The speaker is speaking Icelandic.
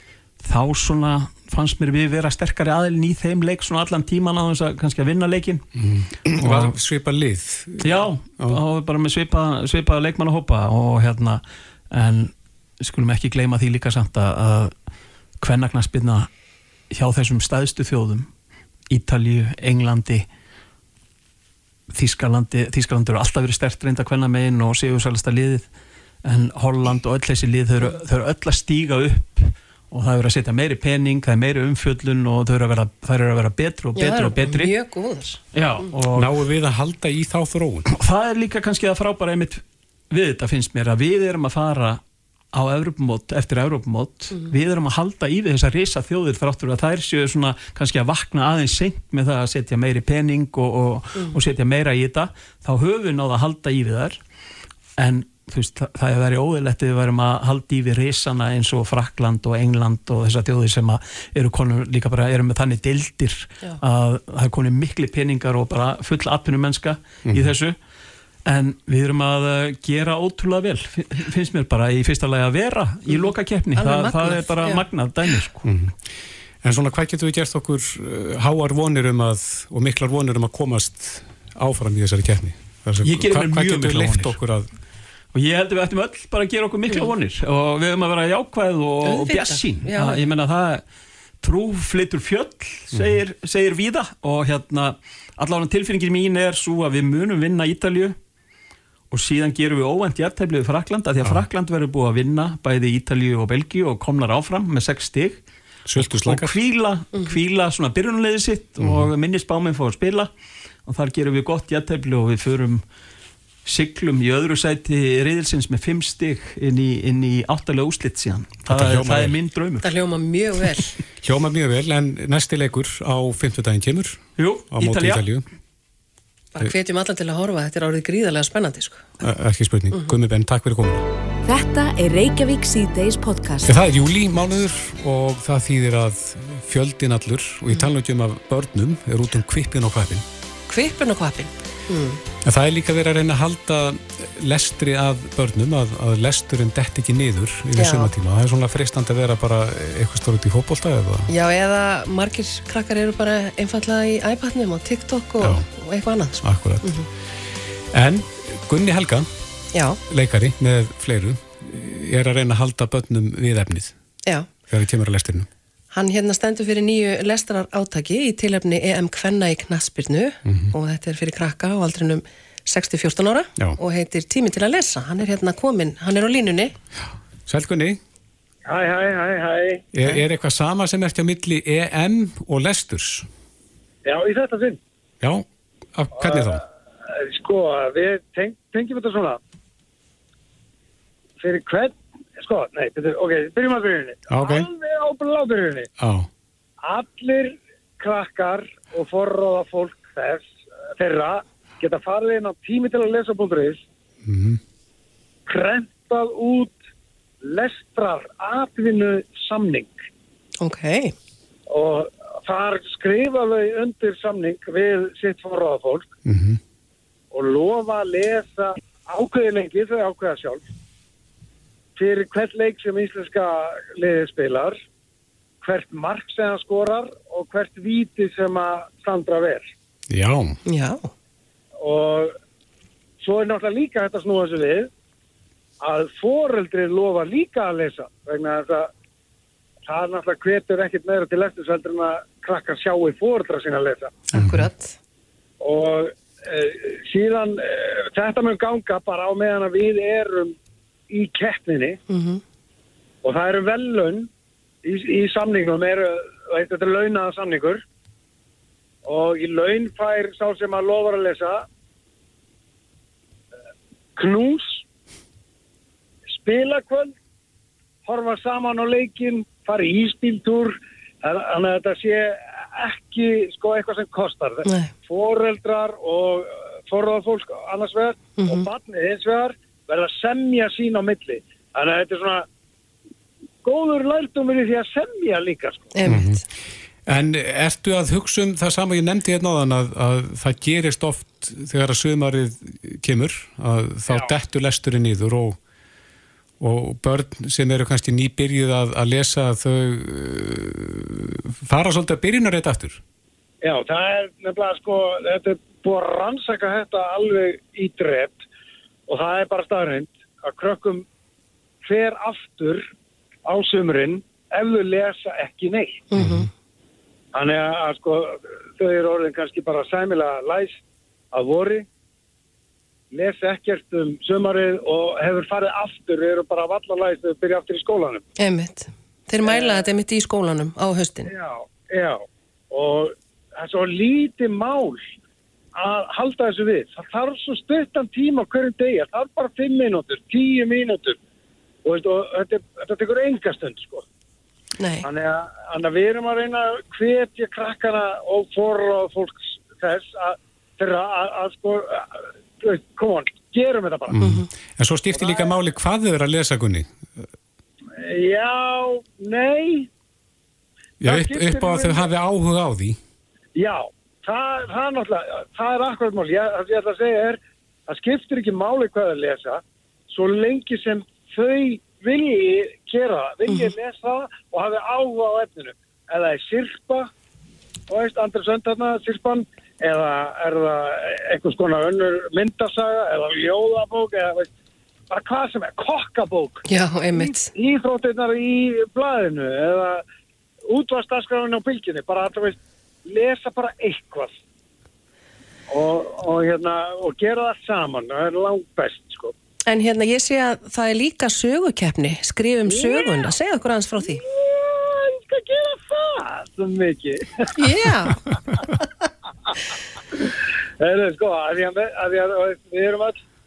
þá svona fannst mér við vera sterkari aðilin í þeim leik svona allan tíman á þess að kannski að vinna leikin Var svipa lið? Já, var bara með svipaða svipa leikmann að hópa og hérna en skulum ekki gleyma því líka samt að, kvennaknarsbyrna hjá þessum stæðstu þjóðum Ítalíu, Englandi Þískalandi Þískalandi eru alltaf verið stert reynda kvennamegin og séu sælasta liðið en Holland og öll þessi lið þau eru, þau eru öll að stíga upp og það eru að setja meiri pening, það er meiri umfjöllun og þau eru að vera, eru að vera betri og betri og betri Mjög góður. Já, og Náum við að halda í þá þróun? og það er líka kannski það frábæra einmitt við þetta finnst mér að við erum að fara á Evropamót, eftir Evropamót við erum að halda í við þessar risa þjóðir þráttur að þær séu svona kannski að vakna aðeins seint með það að setja meiri pening og, og, og setja meira í þetta. Þá höfum við náða að halda í við þar en þú veist, það, það er verið óðilegt við verum að halda í við risana eins og Frakland og England og þessar þjóðir sem að eru konur líka bara eru með þannig dildir Já. að það er konið mikli peningar og bara full atvinnum mennska í þessu en við erum að uh, gera ótrúlega vel fin- finnst mér bara í fyrsta lagi að vera í loka keppni, Þa, það er bara magnað dæmi sko. En svona hvað getur við gert okkur uh, háar vonir um að, og miklar vonir um að komast áfram í þessari keppni? Ég geri mér mjög leift vonir. okkur að og ég held að við ættum öll bara að gera okkur mikla vonir. Og við höfum að vera jákvæð og, bjassín ég menna það trú flytur fjöll segir, segir víða. Og hérna allavega tilfinningin mín er svo að við munum vinna Ítalju og síðan gerum við óvænt jæftæfli við Frakland að því að Frakland verður búið að vinna bæði Ítalju og Belgíu og komnar áfram með 6 stig. Og kvíla, kvíla svona byrjunleiði sitt og minnis báminn fór að spila. Og þar gerum við gott jættefli og við förum siglum í öðru sæti reyðilsins með 5 stig inn í, inn í áttalega úslitt síðan. Það, er- það er minn draumur. Það hljóma mjög vel. Hljóma mjög vel, en næsti leikur á 50 daginn kemur Jú, á móti Ítalíu, Bara hvetjum allan til að horfa, þetta er árið gríðarlega spennandi sko. Ekki spurning. Mm Gummi Ben, takk fyrir komuna. Þetta er Reykjavík C-Days podcast. Það er júli mánuður og það þýðir að fjöldin allur og ég tala um að börnum er út um kvippin og kvappin. Kvipin og kvapin. En það er líka verið að reyna að halda lestri að börnum, að, að lesturinn dett ekki niður yfir sumatíma. Það er svona freistandi að vera bara eitthvað stór út í eða Já, eða margir krakkar eru bara einfallega í iPadnum og TikTok og, og eitthvað annað. Sko. akkurat. Mhm. En Gunni Helga, Já, leikari með fleiru, er að reyna að halda börnum við efnið já. þegar það kemur að lesturinu. Hann hérna stendur fyrir nýju lestrar átaki í tilefni EM Kvenna í knaspirnu og þetta er fyrir krakka á aldrinum 6-14 ára Já. og heitir Tími til að lesa. Hann er hérna kominn, hann er á línunni. Sæl Gunni, Hæ, hæ, hæ, hæ. Er, er eitthvað sama sem ert á milli EM og lesturs? Já, í þetta sinn. Já, af, hvernig þá? Sko, við teng, tengjum þetta svona. Fyrir hvern, sko, nei, betur, ok, byrjum að byrjunni. Já, ok. Alveg á byrjunni. Já, Allir krakkar og forróða fólk þess, þeirra, geta farið inn á tími til að lesa búndurins, Mhm. prentað út lestrar atvinnu samning Ok. og þar skrifa þau undir samning við sitt forráða fólk Mhm. og lofa að lesa ákveði lengi, þau ákveða sjálf fyrir hvert leik sem íslenska liðið spilar hvert mark sem það skorar og hvert víti sem að Sandra ver já, Já. og svo er náttúrulega líka þetta snúa þessu við að foreldri lofa líka að lesa vegna þess að það er náttúrulega hvetur ekkit meira til eftir heldur en að krakkar sjáu foreldra sína að lesa Akkurat. og e, síðan e, þetta mun ganga bara á meðan að við erum í keppninni. Mm og það eru velun í, í samningum eru, þetta er launaða samningur. Og í laun fær sá sem að lofar að lesa eh, knús spilakvöld horfa saman á leikin fara í íspíltúr þannig að þetta sé ekki sko eitthvað sem kostar. Nei. foreldrar og forráða fólk annars vegar og barnið hins vegar verða að semja sín á milli þannig að þetta er svona góður lærdumur í því að semja líka sko. Einmitt. En ertu að hugsa um það sama ég nefndi hérna áðan að, að það gerist oft þegar að sumarið kemur að þá Já. dettur lesturinn nýður og, og börn sem eru kannski nýbyrjuð að, að lesa þau uh, fara svolítið að byrjuna rétt aftur. Já, það er nefnilega sko, þetta er búið að rannsaka þetta alveg í drept og það er bara staðrind að krökkum fer aftur á sumurinn ef þau lesa ekki neitt. Mhm. Þannig að, að sko, þau eru orðin kannski bara sæmilega læs að vori, lesa ekkert um sumarið og hefur farið aftur, eru bara valla læs þau byrja aftur í skólanum. Einmitt. Þeir mæla þetta einmitt í skólanum á höstin. Já, já, og það er svo lítið mál að halda þessu við. Það þarf svo stuttan tíma hverjum degi, það þarf bara 5 mínútur, 10 mínútur og, veist, og þetta, þetta tekur enga stund, sko. Nei. Þannig að, þannig að við erum að reyna að hvetja krakkana og forráð fólks þess að að, að sko, kom on, gerum þetta bara. Mm. En svo skiptir líka máli hvað þau eru að lesa Gunni. Já, nei, Já, upp, upp á að þau hafi áhuga á því. Já, það, það er náttúrulega, það er akkurat mál. Ég, það ég ætla að segja er, það skiptir ekki máli hvað það lesa, svo lengi sem þau vilji gera það, vilji lesa það og hafi áhuga á efninu. Eða það er sirpa, og veist, Andri Söndarna, sirpan, eða er það eitthvað skona önnur myndasaga, eða ljóðabók, eða veist, bara hvað sem er, kokkabók Já, einmitt. íþróttirnar í blaðinu eða útvastaskráinu á bylginni bara að þú veist, lesa bara eitthvað. Og, og hérna og gera það saman, það er langt best sko. En hérna ég sé að það er líka sögukeppni, skrifum söguna, segja okkur aðeins frá því. Já, ég skal gera það svo mikið. Já, Það er sko, að því að, því að við erum all